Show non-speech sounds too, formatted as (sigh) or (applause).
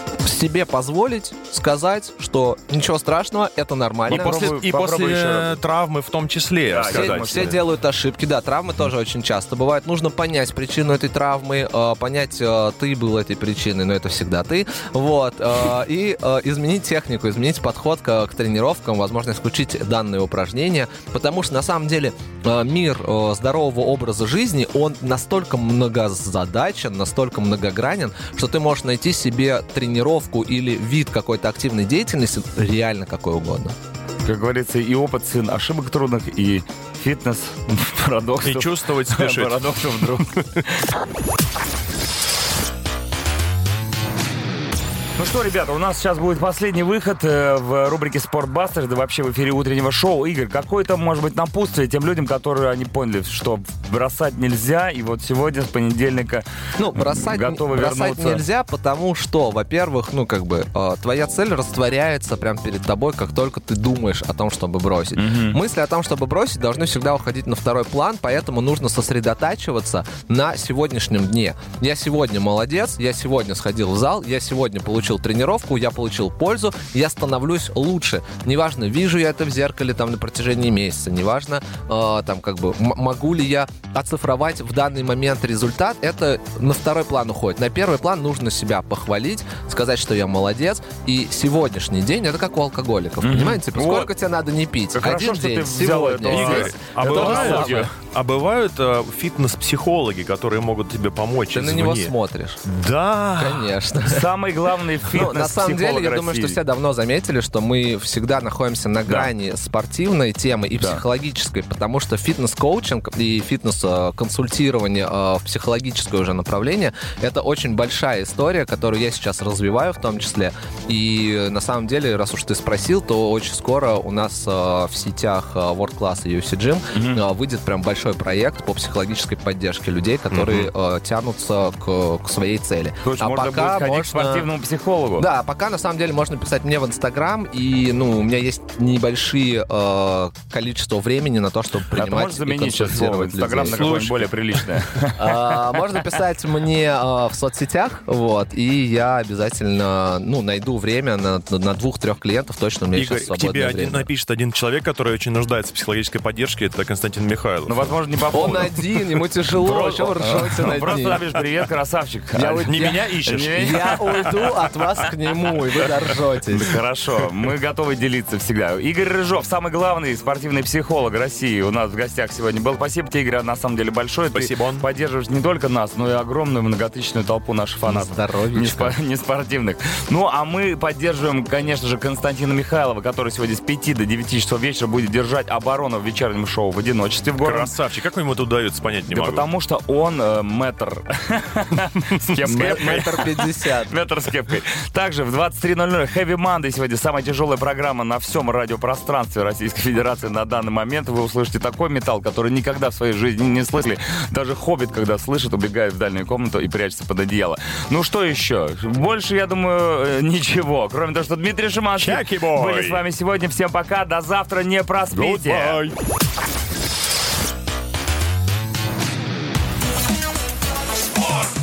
себе позволить сказать, что ничего страшного, это И нормально. после, Попробуй- и попробуй после еще раз. травмы в том числе. Да, сказать. Все, все делают ошибки, да, травмы тоже очень часто бывают. Нужно понять причину этой травмы, э, понять, э, ты был этой причиной, но это всегда ты, вот, э, и изменить технику, изменить подход к, тренировкам, возможно, исключить данные упражнения, потому что на самом деле мир э, здорового образа жизни, он настолько многозадачен, настолько многогранен, что ты можешь найти себе тренировку или вид какой-то активной деятельности реально какой угодно. Как говорится, и опыт сын ошибок трудных, и фитнес (laughs) парадоксов. И чувствовать спешить. (laughs) Парадоксов вдруг. (laughs) Ну что, ребята, у нас сейчас будет последний выход э, в рубрике «Спортбастер», да вообще в эфире утреннего шоу. Игорь, какое-то, может быть, напутствие тем людям, которые они поняли, что бросать нельзя, и вот сегодня с понедельника Ну, бросать, готовы бросать вернуться. нельзя, потому что, во-первых, ну, как бы, э, твоя цель растворяется прямо перед тобой, как только ты думаешь о том, чтобы бросить. Мысли о том, чтобы бросить, должны всегда уходить на второй план, поэтому нужно сосредотачиваться на сегодняшнем дне. Я сегодня молодец, я сегодня сходил в зал, я сегодня получил получил тренировку, я получил пользу, я становлюсь лучше. Неважно, вижу я это в зеркале там на протяжении месяца, неважно, э, там как бы м- могу ли я оцифровать в данный момент результат, это на второй план уходит. На первый план нужно себя похвалить, сказать, что я молодец. И сегодняшний день это как у алкоголиков, понимаете? Типа, Вот. сколько тебе надо не пить? Как Один хорошо, что день, ты взял сегодня, здесь. Игорь, а А бывают э, фитнес-психологи, которые могут тебе помочь Ты на извне? него смотришь. Да. Конечно. (laughs) Самый главный Ну, на самом деле, я думаю, что все давно заметили, что мы всегда находимся на грани спортивной темы и Да. психологической, потому что фитнес-коучинг и фитнес-консультирование э, в психологическое уже направление — это очень большая история, которую я сейчас развиваю в том числе. И на самом деле, раз уж ты спросил, то очень скоро у нас э, в сетях э, World Class и UFC Gym э, выйдет прям большой проект по психологической поддержке людей, которые э, тянутся к, к своей цели. То есть можно будет ходить к спортивному психологу. Да, пока на самом деле можно писать мне в Инстаграм, и ну у меня есть небольшие э, количество времени на то, чтобы А ты принимать можешь заменить и сейчас слово Инстаграм на какое-нибудь более приличное? (laughs) А, Можно писать мне э, в соцсетях, вот, и я обязательно ну найду время на, на двух-трех клиентов точно у меня Игорь, сейчас к тебе свободное один, время. напишет один человек, который очень нуждается в психологической поддержке, это Константин Михайлов. Возможно, не по Он один, ему тяжело, что вы ржете над Просто напишешь «Привет, красавчик». Я А, вот- Не меня ищешь? Я уйду от вас к нему, и вы доржетесь. Хорошо, мы готовы делиться всегда. Игорь Рыжов, самый главный спортивный психолог России, у нас в гостях сегодня был. Спасибо тебе, Игорь, на самом деле большое. Спасибо. Ты поддерживаешь не только нас, но и огромную многотысячную толпу наших фанатов. Здоровичка. Не, спо- не спортивных. Ну, а мы поддерживаем, конечно же, Константина Михайлова, который сегодня с 5 до 9 часов вечера будет держать оборону в вечернем шоу в одиночестве в городе. Красавчик, как ему это удается, понять не Да могу. потому что он э, мэтр. (laughs) С кепкой. Метр пятьдесят. Метр с кепкой. Также в 23.00 Heavy Monday сегодня самая тяжелая программа на всем радиопространстве Российской Федерации на данный момент. Вы услышите такой металл, который никогда в своей жизни не слышали. Даже Хоббит, когда слышит, убегает в дальнюю комнату и прячется под одеяло. Ну что еще? Больше, я думаю, э, ничего. Кроме того, что Дмитрий Шиманский были с вами сегодня. Всем пока. До завтра. Не проспите. Goodbye.